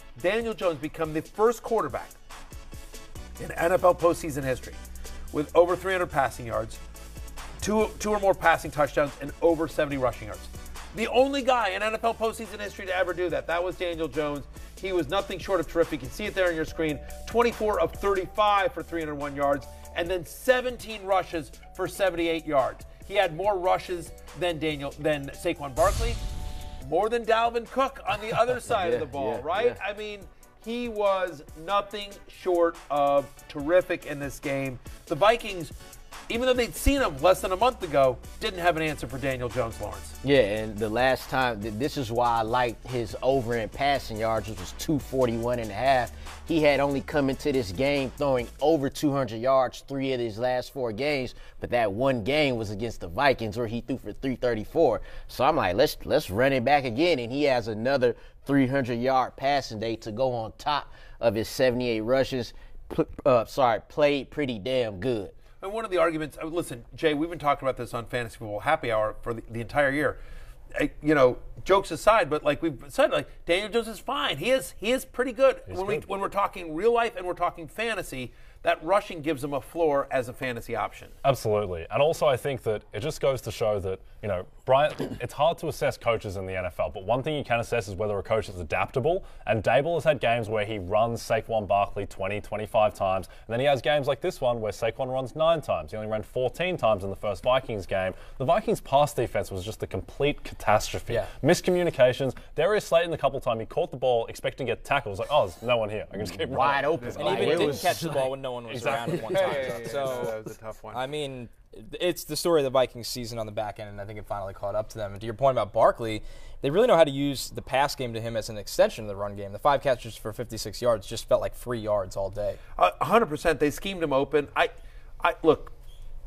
Daniel Jones become the first quarterback in NFL postseason history with over 300 passing yards, two, two or more passing touchdowns, and over 70 rushing yards. The only guy in NFL postseason history to ever do that. That was Daniel Jones. He was nothing short of terrific. You can see it there on your screen. 24 of 35 for 301 yards, and then 17 rushes for 78 yards. He had more rushes than Daniel than Saquon Barkley, more than Dalvin Cook on the other side of the ball, yeah, right? yeah. I mean, he was nothing short of terrific in this game. The Vikings, even though they'd seen him less than a month ago, didn't have an answer for Daniel Jones Lawrence. Yeah, and the last time, this is why I liked his over in passing yards, which was 241 and a half. He had only come into this game throwing over 200 yards three of his last four games, but that one game was against the Vikings where he threw for 334. So I'm like, let's let's run it back again, and he has another 300 yard passing day to go on top of his 78 rushes. Uh, sorry, played pretty damn good. And one of the arguments, uh, listen, Jay, we've been talking about this on Fantasy Football Happy Hour for the, the entire year. Uh, you know, jokes aside, but like we've said, like Daniel Jones is fine. He is he is pretty good when we good. when we're talking real life and we're talking fantasy. That rushing gives him a floor as a fantasy option. Absolutely. And also, I think that it just goes to show that, you know, Brian, it's hard to assess coaches in the NFL, but one thing you can assess is whether a coach is adaptable. And Daboll has had games where he runs Saquon Barkley 20, 25 times. And then he has games like this one where Saquon runs nine times. He only ran 14 times in the first Vikings game. The Vikings' pass defense was just a complete catastrophe. Yeah. Miscommunications. Darius Slayton, a couple times, he caught the ball expecting to get tackled. It was like, oh, there's no one here. I can just keep Wide running. open. and even it didn't catch the ball when no one was Exactly. around at one time. Hey, so that was a tough one. I mean, it's the story of the Vikings season on the back end, and I think it finally caught up to them. And to your point about Barkley, they really know how to use the pass game to him as an extension of the run game. The five catches for 56 yards just felt like free yards all day. Hundred percent. They schemed him open. I, I look.